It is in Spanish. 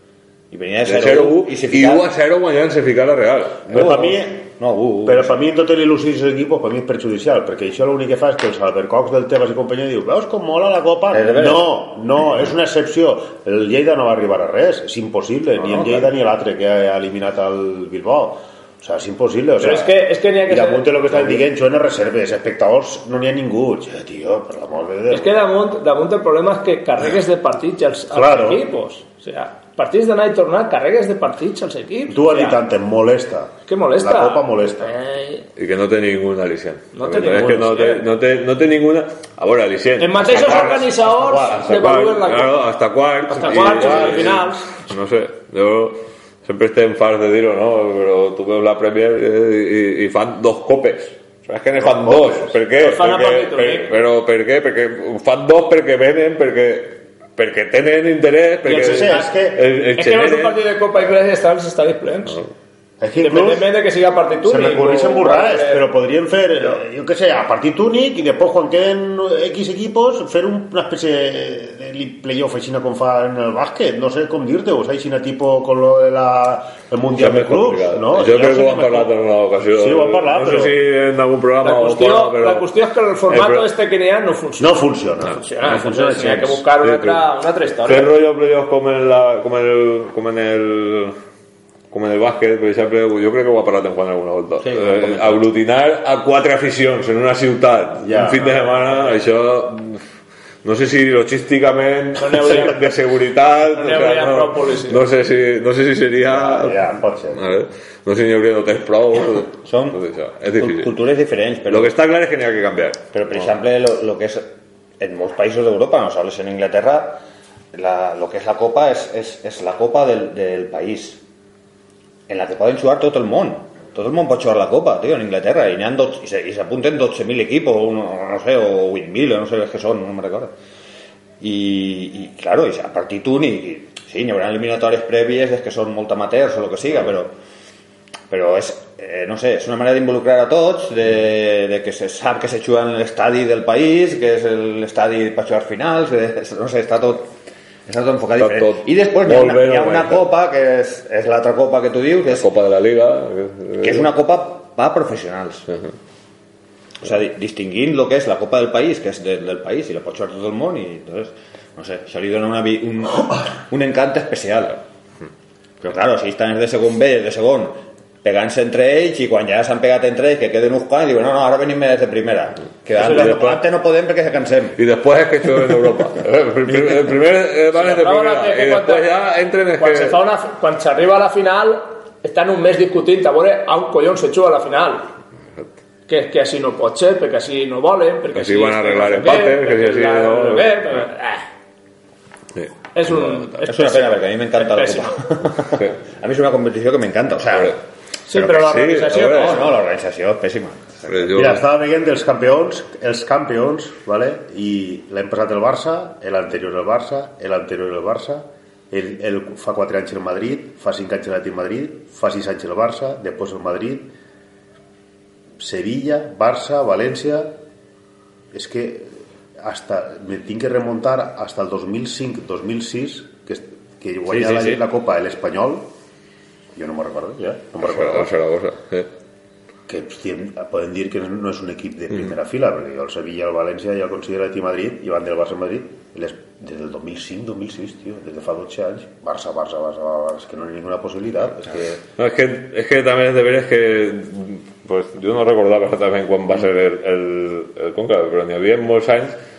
I venia de de 0-1 0-U, i se ficava... 1-0 mañana se fica la Real. Però per mi, No, 1 però per mi les il·lusions dels equips, per mi és perjudicial, perquè això l'únic que fa és que els albercocs del Tebas i companyia diu, veus com mola la Copa? No, no, és una excepció. El Lleida no va arribar a res, és impossible, ni no, el Lleida ni l'altre que ha eliminat el Bilbao. O sea, és impossible. O Però sea, és que- és que n'hi ha que I damunt ser- lo que estan dient, jo en les reserves, espectadors no n'hi ha ningú. Ja, tio, per l'amor de Déu. És que damunt, damunt el problema és que carregues de partits als, als Claro. equipos. O sea, partits d'anar i tornar, carregues de partits als equips. Tu o has dit sea, tant, em molesta. que molesta. La Copa molesta. Eh, Y que no té ninguna aliciente. No té que ninguna, no té, sí. no té, no té ninguna... A veure, aliciente. els mateixos Hasta organitzadors hasta devaluen quarts, la Copa. claro, hasta quarts. Hasta quarts, y- hasta finals. No sé, yo siempre estoy en fars de dir no, pero tú ves la Premier eh, y, y fan dos copes. Sea, es que ne fan dos. Per què? Per, únic. però per què? Perquè fan dos perquè venen, perquè perquè tenen interès, perquè... sí, sí, és que- el, que no és un partit de Copa i Presa És que inclús Independentment de que siga partit se únic. o- burrades, eh, però podrien fer, eh, jo què sé, a partit únic i després quan queden X equipos fer un- una especie de playoff així com fa en el bàsquet, no sé com dir-te, o sigui, tipo con lo de la, el Mundial de Clubs, no? Això crec que ho han parlat en una ocasió. Sí, ho han parlat, no sé però- si en algun programa La o qüestió, fora, però... la qüestió és que el formato pro- este que n'hi ha no funciona. No funciona. funciona, no funciona entonces, hay que gens. buscar una, Sí, altra, una altra Fer història. rollo playoff com en, la, com en el com en el com en el bàsquet, per exemple, jo crec que ho ha parlat en Juan alguna volta. Sí, eh, aglutinar a quatre aficions en una ciutat Ja. un fin de setmana, això no sé si logísticament No hauria- de seguretat no hauria prou policia. no, sé si, no sé si seria Ja, pot ser. No sé si n'hi hauria d'hotels prou Són tot això. és difícil cultures diferents, però, lo que està clar és que n'hi ha que canviar pero por ejemplo, lo, lo que es en muchos países de Europa, no hables en Inglaterra, la- lo que es la copa es, es, es la copa del, del país, en la que pueden jugar todo el mundo. Todo el mundo puede jugar la copa, tío, en Inglaterra, han dos- y, se, y se apunten 12.000 equipos, uno, no sé, o 8.000, o no sé qué son, no me recuerdo. Y, claro, y a partit únic, i, sí, n'hi haurà eliminatòries prèvies des que són molt amateurs o el que siga, però, però és, eh, no sé, és una manera d'involucrar a tots, de, de que se sap que se juga en l'estadi del país, que és l'estadi per jugar finals, de, no sé, està tot, enfocat Està diferent. tot I després n'hi ha molt una, ben hi ha una organitzat. copa, que és, és l'altra copa que tu dius, que és, Copa de la Liga que és una copa per professionals. O sea, di- distinguint lo que és la Copa del País, que és de, del país, i la pot jugar tot el món, i entonces, no sé, això li dona una, un, un encant especial. Però claro, si estan els de segon B de segon pegant-se entre ells i quan ja s'han pegat entre ells que queden uns quants diuen no, no, ara venim des de primera que antes, no, después- antes no podem perquè se cansem Y después es que jueguen en Europa. El primer, el primer eh, van de primera. quan- ya entren quan que... se fa una, quan s'arriba a la final estan un mes discutint a veure a un collons se juga a la final que, que així no pot ser, perquè així no volen perquè Així van a arreglar empates, que si així no- eh, Sí. és un... és una pena perquè a mi m'encanta la És Copa Sí. a mi és una competició que m'encanta o sea. Sí, però Sí, l'organització veure, no, no, l'organització és pèssima Hombre, yo- Mira, estava veient els campions, els campions, ¿vale? i l'any passat el Barça, l'anterior el Barça, l'anterior el Barça, el, el, fa 4 anys el Madrid, fa 5 anys l'Atlètic Madrid, fa 6 anys el Barça, després el Madrid, Sevilla, Barça, València... És que hasta, me tinc que remuntar hasta el 2005-2006, que, que guanya sí, la, sí. la Copa l'Espanyol, jo no me'n recordo, ja, no me'n recordo. Zaragoza, Zaragoza, sí. que poden dir que no és un equip de primera fila, perquè jo el Sevilla, el València ja el considero el Madrid i van del Barça Madrid les, des del 2005-2006, tio, des de fa 12 anys, Barça, Barça, Barça, Barça, és que no hi ha ninguna possibilitat, és que... No, es que, es que también es de ver es que pues yo no recordaba exactamente cuándo va a ser el, el, el cónclave, pero ni había muchos años